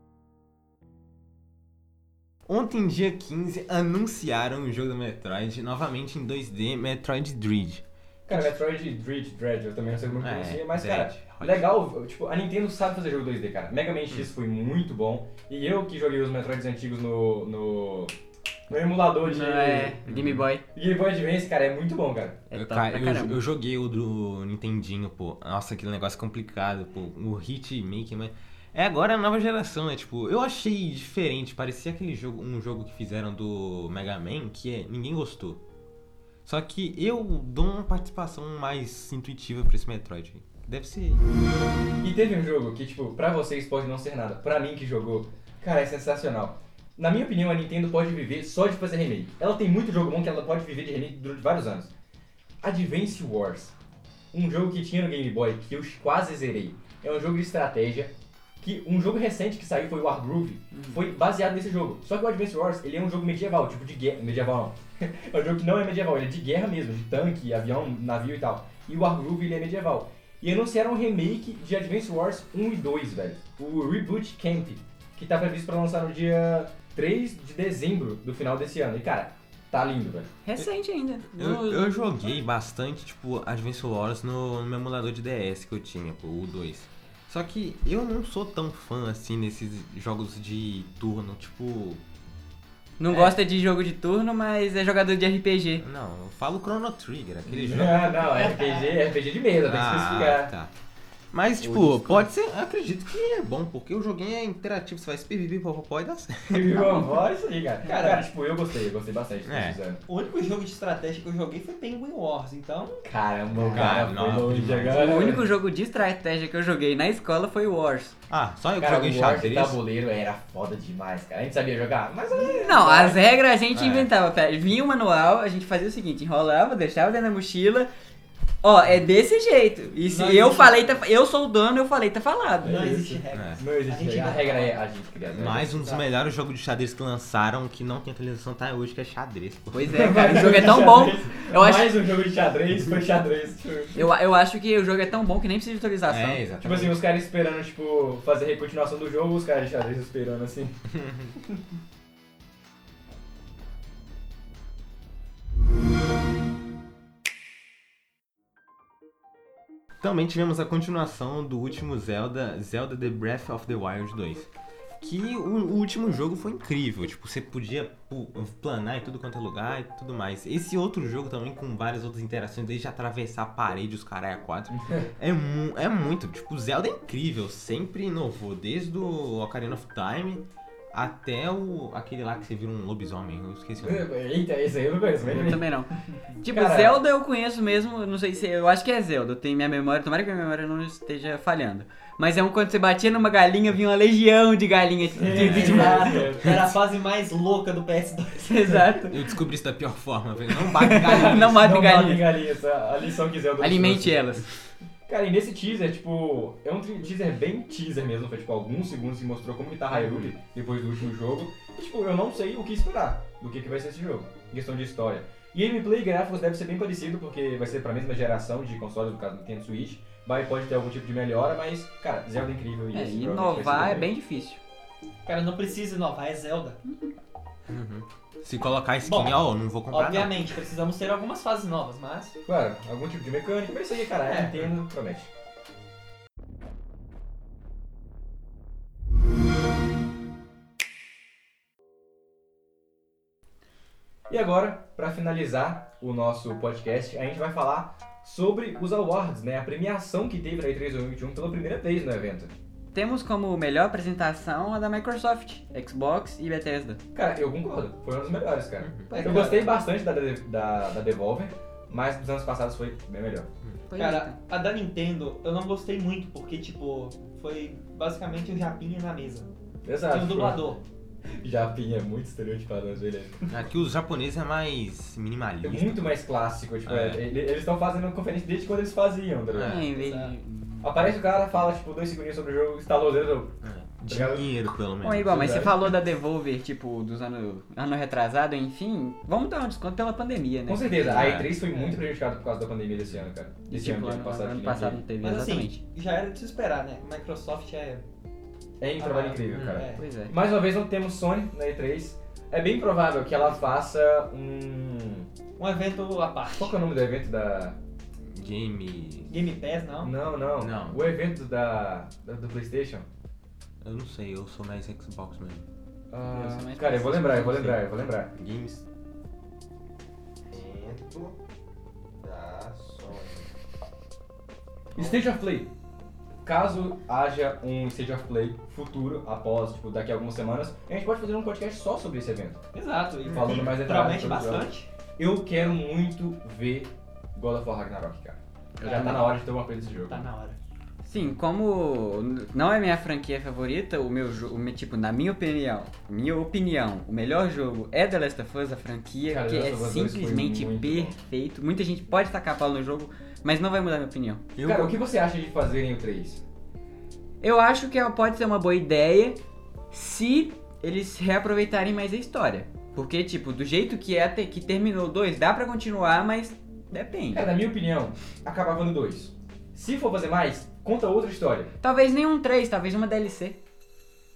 Ontem, dia 15, anunciaram o jogo do Metroid, novamente em 2D, Metroid Dread. Cara, Metroid Dread, Dread, eu também não sei como É, pronuncia, mas Dread, cara, ótimo. Hum. legal, tipo, a Nintendo sabe fazer jogo 2D, cara. Mega Man X foi muito bom, e eu que joguei os Metroids antigos no... no... no emulador de Ah, É, Game Boy. Game Boy Advance, cara, é muito bom, cara. É eu, top ca- pra eu- caramba. eu joguei o do Nintendinho, pô. Nossa, aquele negócio complicado, pô. O hit making, mas. É agora a nova geração, né? Tipo, eu achei diferente. Parecia aquele jogo, um jogo que fizeram do Mega Man, que é, ninguém gostou. Só que eu dou uma participação mais intuitiva pra esse Metroid. aí. Deve ser. E teve um jogo que, tipo, pra vocês pode não ser nada. Pra mim que jogou, cara, é sensacional. Na minha opinião, a Nintendo pode viver só de fazer remake. Ela tem muito jogo bom que ela pode viver de remake durante vários anos. Advance Wars. Um jogo que tinha no Game Boy, que eu quase zerei. É um jogo de estratégia. Que um jogo recente que saiu foi o Wargroove. Foi baseado nesse jogo. Só que o Advance Wars, ele é um jogo medieval, tipo de guerra. Medieval não. é um jogo que não é medieval, ele é de guerra mesmo, de tanque, avião, navio e tal. E o Wargroove, ele é medieval. E anunciaram um remake de Advance Wars 1 e 2, velho. O Reboot Camp, que tá previsto pra lançar no dia 3 de dezembro do final desse ano. E cara, tá lindo, velho. Recente ainda. Eu, No- eu joguei bastante, tipo, Advance Wars no, no meu emulador de DS que eu tinha, pô, o 2. Só que eu não sou tão fã, assim, nesses jogos de turno, tipo. Não gosta de jogo de turno, mas é jogador de RPG. Não, eu falo Chrono Trigger, aquele jogo. Ah, não, RPG, é RPG de mesa, tem que especificar. tá. Mas, tipo, pode ser. Acredito que é bom, porque o joguinho é interativo, você vai pipipi, popopó e dá certo. E Viva a voz isso aí, cara. Cara, cara. tipo, eu gostei, eu gostei bastante do É. design. O único jogo de estratégia que eu joguei foi Penguin Wars, então Caramba, o Cara, cara, foi não, longe demais. agora. O único jogo de estratégia que eu joguei na escola foi o Wars. Ah, só eu que Cara, joguei o tá Wars de xadrez. tabuleiro era foda demais, cara. A gente sabia jogar, mas... é, Não, as regras a gente É. inventava. pera, Vinha o manual, a gente fazia o seguinte, enrolava, deixava dentro da mochila. Ó, é desse jeito. E se Não eu existe- falei, tá- eu sou o dono, eu falei, tá falado. não isso. existe regra. Não existe A gente regra. A inventa. regra é a gente criar. né? Mas um dos Tá. melhores jogos de xadrez que lançaram, que não tem atualização até hoje, que é xadrez. pô. Pois é, cara, o jogo é tão bom. Eu acho, Mais um jogo de xadrez, foi xadrez. eu, eu acho que o jogo é tão bom que nem precisa de atualização. É, Tipo assim, exatamente. os caras esperando, tipo, fazer a continuação do jogo, os caras de xadrez esperando, assim. Também tivemos a continuação do último Zelda, Zelda The Breath of the Wild 2. que o, o último jogo foi incrível. Tipo, você podia pu- planar em tudo quanto é lugar e tudo mais. Esse outro jogo também, com várias outras interações, desde atravessar a parede, os caralho a quatro. é, mu- é muito. Tipo, Zelda é incrível. Sempre inovou. Desde o Ocarina of Time até o aquele lá que você vira um lobisomem. Eu esqueci o nome. Uhum. Eita, esse aí eu não conheço. Eu também não. Tipo, Cara. Zelda eu conheço mesmo, eu não sei se. Eu acho que é Zelda, eu tenho minha memória, tomara que minha memória não esteja falhando. Mas é um quando você batia numa galinha, vinha uma legião de galinha de, de, É. de, de lado. Era a fase mais louca do PS2. Exato. Eu descobri isso da pior forma, velho. Não bate galinha. Não mate Não matem galinha. galinhas, a a lição que Zelda Alimente trouxe. elas. Cara, e nesse teaser, tipo, é um tri- teaser bem teaser mesmo, foi tipo alguns segundos que mostrou como que tá Hyrule depois do último jogo. E tipo, eu não sei o que esperar do que, que vai ser esse jogo, em questão de história. E gameplay e gráficos deve ser bem parecido, porque vai ser pra mesma geração de consoles, no caso do Nintendo Switch. Vai, pode ter algum tipo de melhora, mas, cara, Zelda é incrível e É, esse provavelmente vai inovar ser é bem difícil. Cara, não precisa inovar, é Zelda. Se colocar skin, Bom, ó, não vou comprar. não. Obviamente, precisamos ter algumas fases novas, mas. Claro, algum tipo de mecânica, mas isso aí, cara, é É. Nintendo, promete. E agora, pra finalizar o nosso podcast, a gente vai falar sobre os awards, né? A premiação que teve na E3 2021 pela primeira vez no evento. Temos como melhor apresentação a da Microsoft, Xbox e Bethesda. Cara, eu concordo, foi uma das melhores, cara. Pois Eu é. gostei bastante da, de- da, da Devolver, mas dos anos passados foi bem melhor. Pois é. Cara, a da Nintendo eu não gostei muito, porque, tipo, foi basicamente um japinha na mesa. Exato. Tinha um dublador. Japinha é muito estereotipado, mas beleza. Aqui os japoneses é mais É minimalista. muito mais clássico, tipo, É. é, ele- eles estão fazendo conferência desde quando eles faziam, tá ligado? É, em vez de- Aparece o cara, fala, tipo, dois segundinhos sobre o jogo, instalou o dedo. Dinheiro, pelo Bom, menos. igual, mas você verdade. falou da Devolver, tipo, dos anos ano retrasado, enfim. Vamos dar um desconto pela pandemia, né? Com certeza, a É. E3 foi muito prejudicada por causa da pandemia desse ano, cara. E, Esse tipo, ano, ano, ano passado. ano que né? passado ninguém- não teve, Mas exatamente. assim, já era de se esperar, né? Microsoft é. É um trabalho incrível, Hum, cara. é. Pois Ah, é. Mais uma vez, não temos Sony na E3. É bem provável que ela faça um... Um evento à parte. Qual que é o nome do evento da... Game. Game Pass, não? Não, não. Não. O evento da... da- do Playstation. Eu não sei, eu sou mais Xbox mesmo. Ah, Eu sou mais cara, eu vou PlayStation, lembrar, eu vou não sei. lembrar, eu vou lembrar. Games. Stage of Play. Caso haja um Stage of Play futuro, após, tipo, daqui a algumas semanas, a gente pode fazer um podcast só sobre esse evento. Exato. E Falando mais detalhes promete sobre o jogo. bastante. Eu quero muito ver God of War Ragnarok, cara. Eu Já tá também. na hora de ter uma coisa desse jogo. Tá na hora. Sim, como n- não é minha franquia favorita, o meu jogo, tipo, na minha opinião, minha opinião, o melhor jogo é The Last of Us, a franquia, Cara, que The Last é of Us dois foi simplesmente muito bom. perfeito. Muita gente pode tacar pau no jogo, mas não vai mudar minha opinião. Eu, Cara, o que você acha de fazerem o 3? Eu acho que é, pode ser uma boa ideia se eles reaproveitarem mais a história. Porque, tipo, do jeito que é até que terminou o 2, dá pra continuar, mas depende. Cara, na minha opinião, acabava no 2. Se for fazer mais, conta outra história. Talvez nem um 3, talvez uma DLC.